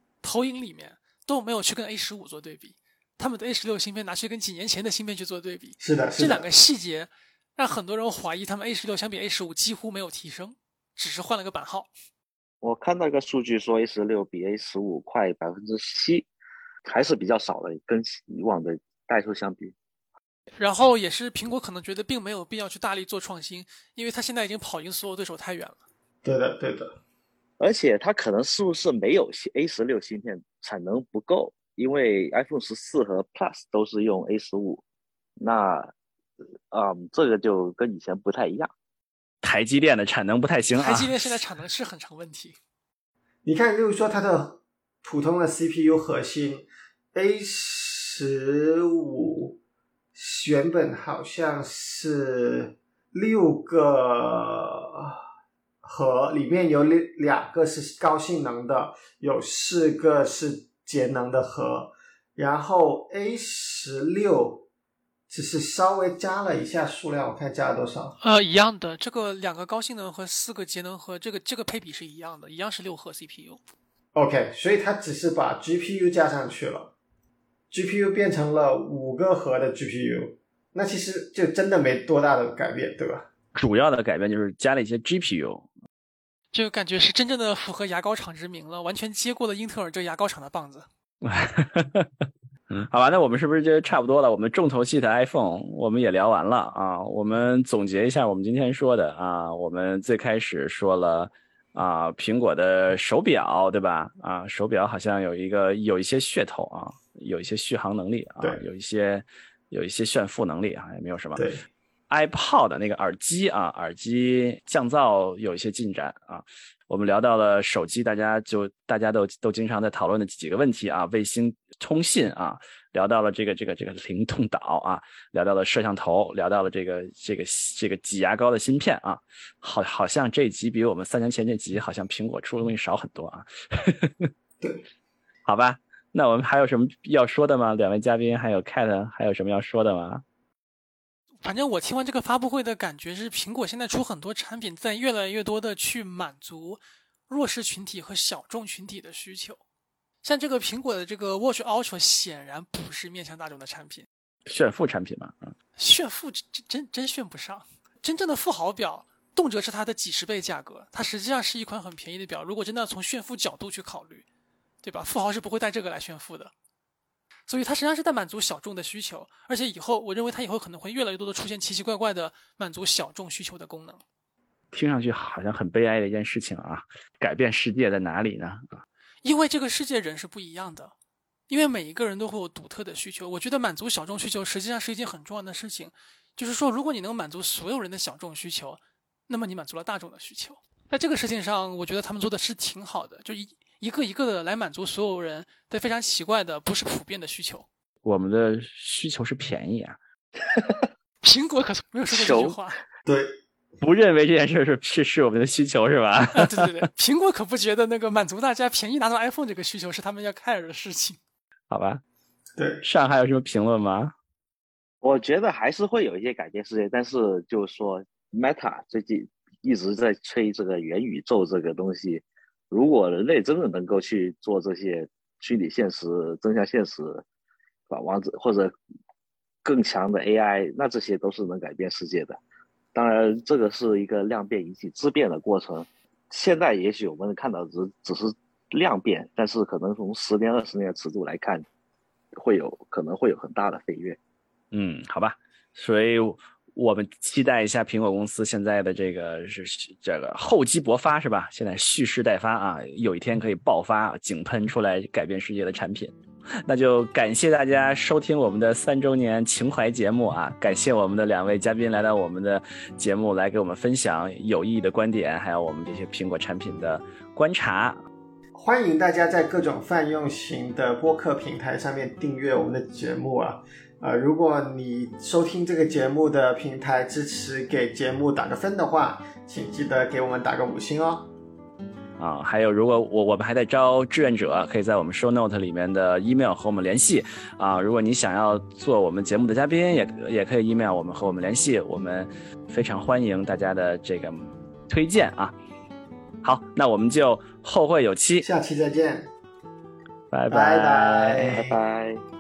投影里面都没有去跟 A 十五做对比，他们的 A 十六芯片拿去跟几年前的芯片去做对比，是的，是的，这两个细节让很多人怀疑他们 A 十六相比 A 十五几乎没有提升，只是换了个版号。我看到一个数据说 A 十六比 A 十五快百分之七，还是比较少的，跟以往的代数相比。然后也是苹果可能觉得并没有必要去大力做创新，因为它现在已经跑赢所有对手太远了。对的，对的，而且它可能是不是没有 A 十六芯片产能不够？因为 iPhone 十四和 Plus 都是用 A 十五，那嗯，这个就跟以前不太一样。台积电的产能不太行啊。台积电现在产能是很成问题。你看，就是说它的普通的 CPU 核心 A 十五原本好像是六个核，里面有两两个是高性能的，有四个是节能的核，然后 A 十六只是稍微加了一下数量，我看加了多少？呃，一样的，这个两个高性能和四个节能和这个这个配比是一样的，一样是六核 CPU。OK，所以它只是把 GPU 加上去了，GPU 变成了五个核的 GPU，那其实就真的没多大的改变，对吧？主要的改变就是加了一些 GPU。就感觉是真正的符合牙膏厂之名了，完全接过了英特尔这牙膏厂的棒子。嗯，好吧，那我们是不是就差不多了？我们重头戏的 iPhone 我们也聊完了啊。我们总结一下我们今天说的啊，我们最开始说了啊，苹果的手表对吧？啊，手表好像有一个有一些噱头啊，有一些续航能力啊，有一些有一些炫富能力啊，也没有什么。对，iPod 的那个耳机啊，耳机降噪有一些进展啊。我们聊到了手机，大家就大家都都经常在讨论的几个问题啊，卫星通信啊，聊到了这个这个这个灵动岛啊，聊到了摄像头，聊到了这个这个这个挤牙膏的芯片啊，好好像这集比我们三年前这集好像苹果出的东西少很多啊。对，好吧，那我们还有什么要说的吗？两位嘉宾还有 Cat 还有什么要说的吗？反正我听完这个发布会的感觉是，苹果现在出很多产品，在越来越多的去满足弱势群体和小众群体的需求。像这个苹果的这个 Watch Ultra 显然不是面向大众的产品，炫富产品嘛，嗯，炫富真真真真炫不上。真正的富豪表动辄是它的几十倍价格，它实际上是一款很便宜的表。如果真的要从炫富角度去考虑，对吧？富豪是不会带这个来炫富的。所以它实际上是在满足小众的需求，而且以后我认为它以后可能会越来越多的出现奇奇怪怪的满足小众需求的功能。听上去好像很悲哀的一件事情啊！改变世界在哪里呢？啊，因为这个世界人是不一样的，因为每一个人都会有独特的需求。我觉得满足小众需求实际上是一件很重要的事情，就是说，如果你能满足所有人的小众需求，那么你满足了大众的需求。在这个事情上，我觉得他们做的是挺好的，就一一个一个的来满足所有人对非常奇怪的、不是普遍的需求。我们的需求是便宜啊，苹果可是没有说过这句话，对，不认为这件事是是是我们的需求是吧？啊，对对对，苹果可不觉得那个满足大家便宜拿到 iPhone 这个需求是他们要 care 的事情。好吧，对，上海有什么评论吗？我觉得还是会有一些改变世界，但是就是说，Meta 最近一直在吹这个元宇宙这个东西，如果人类真的能够去做这些虚拟现实、增强现实，把王者或者更强的 AI，那这些都是能改变世界的。当然，这个是一个量变引起质变的过程。现在也许我们看到只只是量变，但是可能从十年、二十年的尺度来看，会有可能会有很大的飞跃。嗯，好吧，所以我们期待一下苹果公司现在的这个是这个厚积薄发是吧？现在蓄势待发啊，有一天可以爆发井喷出来改变世界的产品。那就感谢大家收听我们的三周年情怀节目啊！感谢我们的两位嘉宾来到我们的节目，来给我们分享有意义的观点，还有我们这些苹果产品的观察。欢迎大家在各种泛用型的播客平台上面订阅我们的节目啊！呃，如果你收听这个节目的平台支持给节目打个分的话，请记得给我们打个五星哦。啊，还有，如果我我们还在招志愿者，可以在我们 show note 里面的 email 和我们联系啊。如果你想要做我们节目的嘉宾，也也可以 email 我们和我们联系，我们非常欢迎大家的这个推荐啊。好，那我们就后会有期，下期再见，拜拜拜拜拜。